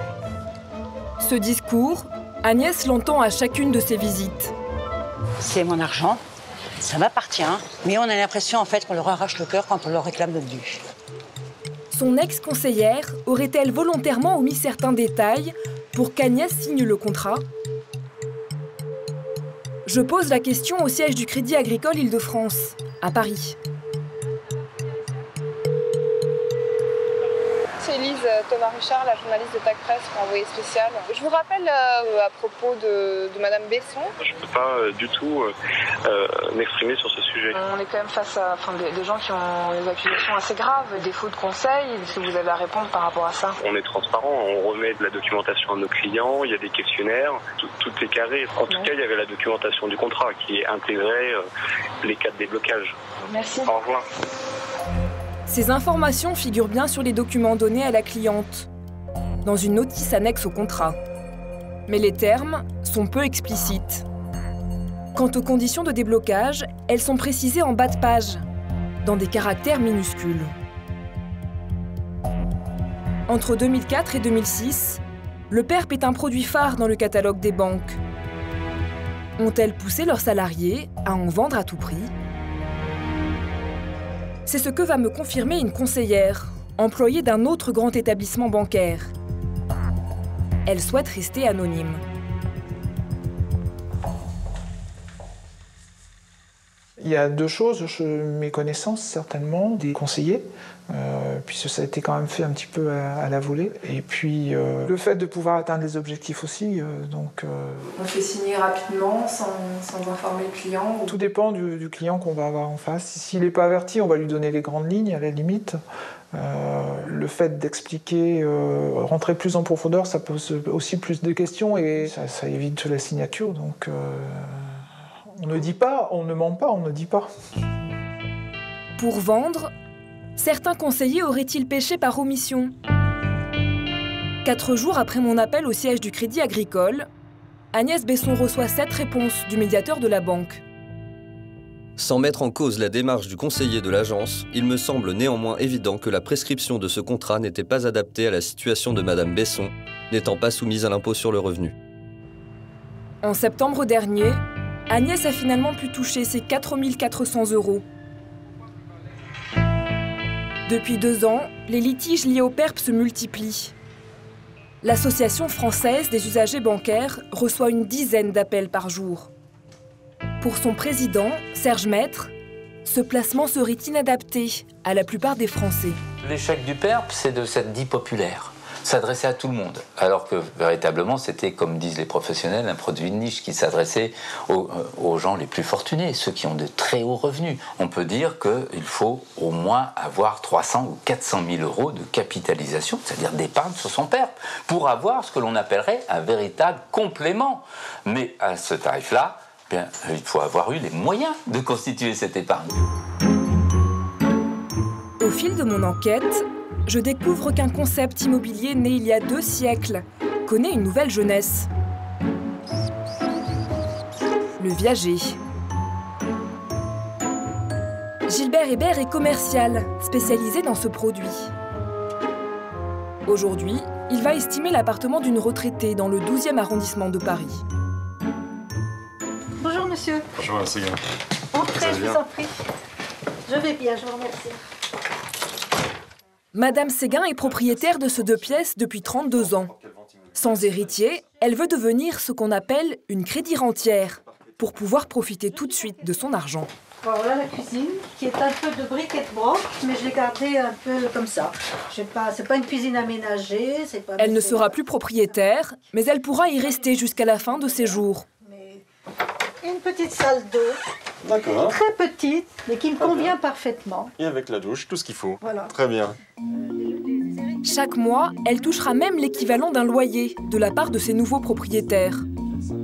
Ce discours, Agnès l'entend à chacune de ses visites. C'est mon argent, ça m'appartient, mais on a l'impression en fait qu'on leur arrache le cœur quand on leur réclame le dû. Son ex-conseillère aurait-elle volontairement omis certains détails pour qu'Agnès signe le contrat? Je pose la question au siège du Crédit Agricole Île-de-France, à Paris. Elise euh, Thomas Richard, la journaliste de TAC Presse pour envoyé spécial. Je vous rappelle euh, à propos de, de Madame Besson. Je ne peux pas euh, du tout euh, euh, m'exprimer sur ce sujet. On est quand même face à enfin, des, des gens qui ont des accusations assez graves, défaut de conseil. Est-ce que vous avez à répondre par rapport à ça? On est transparent, on remet de la documentation à nos clients, il y a des questionnaires, tout, tout est carré. En tout cas, il y avait la documentation du contrat qui intégrait euh, les cas de déblocage. Merci. Au revoir. Ces informations figurent bien sur les documents donnés à la cliente, dans une notice annexe au contrat. Mais les termes sont peu explicites. Quant aux conditions de déblocage, elles sont précisées en bas de page, dans des caractères minuscules. Entre 2004 et 2006, le PERP est un produit phare dans le catalogue des banques. Ont-elles poussé leurs salariés à en vendre à tout prix? C'est ce que va me confirmer une conseillère, employée d'un autre grand établissement bancaire. Elle souhaite rester anonyme. Il y a deux choses, je, mes connaissances certainement, des conseillers, euh, puisque ça a été quand même fait un petit peu à, à la volée. Et puis euh, le fait de pouvoir atteindre les objectifs aussi. euh, donc euh, On fait signer rapidement, sans, sans informer le client. tout dépend du, du client qu'on va avoir en face. S'il n'est pas averti, on va lui donner les grandes lignes à la limite. Euh, le fait d'expliquer, euh, rentrer plus en profondeur, ça pose aussi plus de questions et ça, ça évite la signature. Donc euh, on ne dit pas, on ne ment pas, on ne dit pas. Pour vendre, certains conseillers auraient-ils péché par omission? Quatre jours après mon appel au siège du Crédit Agricole, Agnès Besson reçoit sept réponses du médiateur de la banque. Sans mettre en cause la démarche du conseiller de l'agence, il me semble néanmoins évident que la prescription de ce contrat n'était pas adaptée à la situation de Madame Besson, n'étant pas soumise à l'impôt sur le revenu. En septembre dernier, Agnès a finalement pu toucher ses 4 400 euros. Depuis deux ans, les litiges liés au PERP se multiplient. L'Association française des usagers bancaires reçoit une dizaine d'appels par jour. Pour son président, Serge Maître, ce placement serait inadapté à la plupart des Français. L'échec du PERP, c'est de cette dit populaire s'adressait à tout le monde. Alors que véritablement, c'était, comme disent les professionnels, un produit de niche qui s'adressait aux, euh, gens les plus fortunés, ceux qui ont de très hauts revenus. On peut dire qu'il faut au moins avoir 300 ou 400 000 euros de capitalisation, c'est-à-dire d'épargne sur son PERP, pour avoir ce que l'on appellerait un véritable complément. Mais à ce tarif-là, bien, il faut avoir eu les moyens de constituer cette épargne. Au fil de mon enquête, je découvre qu'un concept immobilier né il y a deux siècles connaît une nouvelle jeunesse. Le viager. Gilbert Hébert est commercial, spécialisé dans ce produit. Aujourd'hui, il va estimer l'appartement d'une retraitée dans le 12e arrondissement de Paris. Bonjour monsieur. Bonjour, c'est bien. Entrez, je vous en prie. Je vais bien, je vous remercie. Madame Séguin est propriétaire de ce deux pièces depuis 32 ans. Sans héritier, elle veut devenir ce qu'on appelle une crédit rentière pour pouvoir profiter tout de suite de son argent. Voilà la cuisine qui est un peu de briques et de broc, mais je l'ai gardée un peu comme ça. Ce n'est pas, pas une cuisine aménagée. Pas elle ne sera plus propriétaire, mais elle pourra y rester jusqu'à la fin de ses jours. Une petite salle d'eau. D'accord. Très petite, mais qui me convient parfaitement. Et avec la douche, tout ce qu'il faut. Voilà. Très bien. Chaque mois, elle touchera même l'équivalent d'un loyer de la part de ses nouveaux propriétaires.